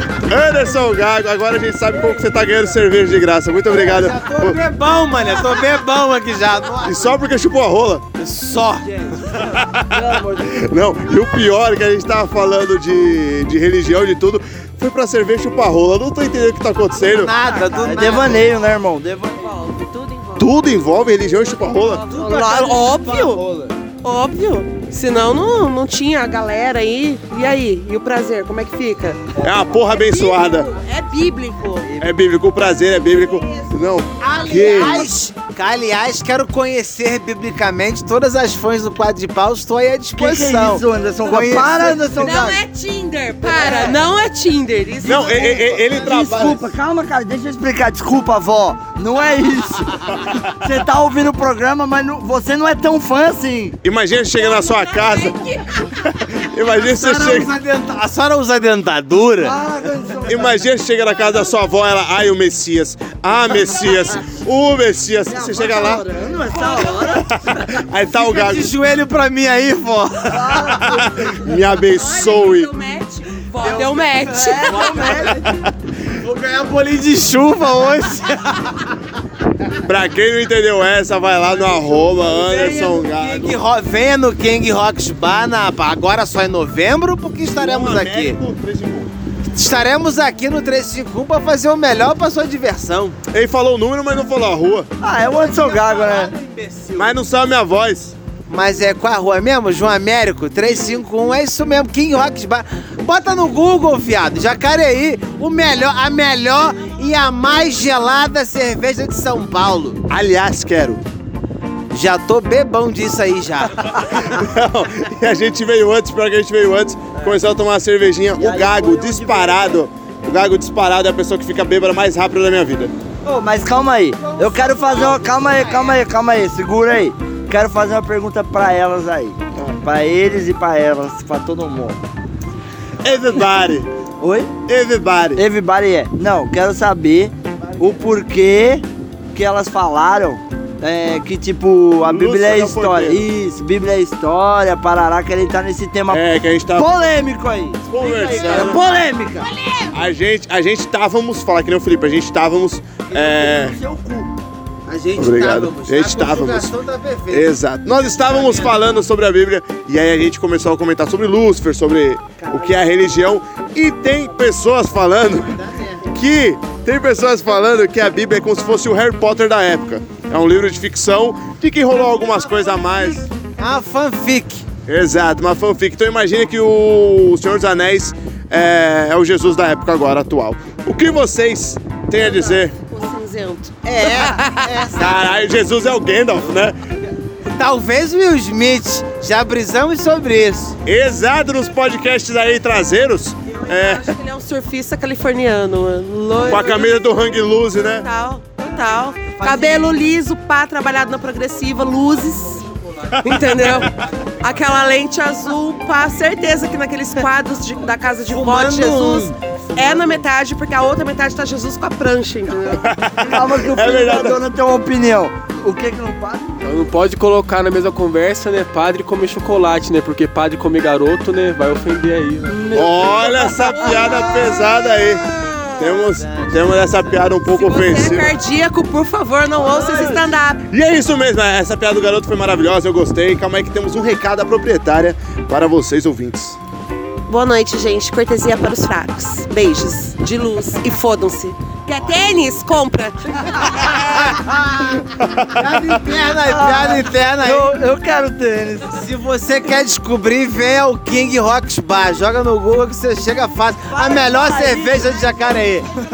Anderson Gago, agora a gente sabe como que você tá ganhando cerveja de graça. Muito obrigado. Já tô bebão, mano. Eu tô bebão aqui já. E só porque chupou a rola. Só. Pelo amor de Deus. Não, e o pior é que a gente tava falando de, de religião, de tudo, foi pra cerveja chupar rola. Não tô entendendo o que tá acontecendo. Nada, do É nada. devaneio, né, irmão? Devaneio. Tudo envolve religião e chupa rola. Claro, Tá, óbvio, óbvio. Senão não, não tinha a galera aí. E aí? E o prazer, como é que fica? É uma porra abençoada. Bíblico, É bíblico. É bíblico, o prazer é bíblico. Não. Que... Aliás, que- aliás, quero conhecer biblicamente todas as fãs do quadro de pau. Estou aí à Que que é disposição. isso, Anderson? Conhecer- Para, Anderson. Não Gago. é Tinder, para, não é Tinder. Isso Não, e- e- e- ele trabalha. Desculpa, calma, cara, deixa eu explicar. Desculpa, avó. Não é isso. Você tá ouvindo o programa, mas não- você não é tão fã assim. Imagina chegando na sua casa. Imagina A você senhora chega. usa denta- A senhora usa dentadura? Para, Anderson. Imagina chega na casa da sua avó, ela, ai o Messias, ah Messias, o Messias. Você chega lá, Não, essa hora. aí tá o Fica gago, de joelho pra mim aí, vó. me abençoe. Deu match, É. vó, deu match. É. Vou ganhar bolinho de chuva hoje. Pra quem não entendeu essa, vai lá no arroba Anderson Gago. King Ro- Venha no King Rocks Bar na- agora só em novembro, porque estaremos aqui. Estaremos aqui no 351 pra fazer o melhor pra sua diversão. Ele falou o número, mas não falou a rua. Ah, é o Anderson Gago, né? Mas não sabe a minha voz. Mas é qual a rua mesmo? João Américo 351, é isso mesmo, King Rocks Bar. Bota no Google, fiado. Jacareí, o melhor, a melhor e a mais gelada cerveja de São Paulo. Aliás, quero. Já tô bebão disso aí já. Não, e a gente veio antes, pior que a gente veio antes, começou a tomar uma cervejinha. E o aí Gago foi onde disparado. O Gago disparado é a pessoa que fica bêbada mais rápido da minha vida. Ô, mas calma aí. Eu quero fazer uma. Calma aí, calma aí, calma aí. Segura aí. Quero fazer uma pergunta pra elas aí. Pra eles e pra elas, pra todo mundo. Everybody! Oi? Everybody! Everybody é. Não, quero saber o porquê que elas falaram é, que, tipo, a Lúcio Bíblia é é o história. porteiro. Isso, Bíblia é história, parará, querem entrar nesse tema É, que a gente tava polêmico aí. conversando. Polêmica! A gente, a gente estávamos, falar que nem o Felipe, a gente estávamos. É, A gente Obrigado. távamos. Gente, conjugação Tá perfeita. exato. Nós estávamos falando sobre a Bíblia e aí a gente começou a comentar sobre Lúcifer, sobre o que é a religião. E tem pessoas falando que. Tem pessoas falando que a Bíblia é como se fosse o Harry Potter da época. É um livro de ficção de que rolou algumas coisas a mais. A fanfic. Exato, uma fanfic. Então imagina que o Senhor dos Anéis é, é o Jesus da época agora, atual. O que vocês têm a dizer? O cinzento. Caralho, Jesus é o Gandalf, né? Talvez Will Smith. Já brisamos sobre isso. Exato, nos podcasts aí traseiros. Eu É, acho que ele é um surfista californiano, mano. Loiro. com a camisa do Hang Loose, né? Total, total. Cabelo liso, pá, trabalhado na progressiva, luzes. Entendeu? Aquela lente azul, pá, certeza que naqueles quadros de- da casa de vó de Jesus é na metade, porque a outra metade tá Jesus com a prancha, entendeu? Calma que o É filho da verdade. dona tem uma opinião. O que que não passa? Não pode colocar na mesma conversa, né? Padre comer chocolate, né? Porque padre comer garoto, né? Vai ofender aí, né? Olha essa piada pesada aí. Temos, temos essa piada um pouco Você é ofensiva. cardíaco, por favor, não ouça esse stand-up. E é isso mesmo, essa piada do garoto foi maravilhosa, eu gostei. Calma aí que temos um recado à proprietária para vocês ouvintes. Boa noite, gente. Cortesia para os fracos. Beijos, de luz e fodam-se. Quer tênis? Compra. Piada interna, aí, piada interna aí. Eu, eu quero tênis. Se você quer descobrir, vem ao King Rocks Bar. Joga no Google que você chega fácil. A melhor cerveja de Jacareí.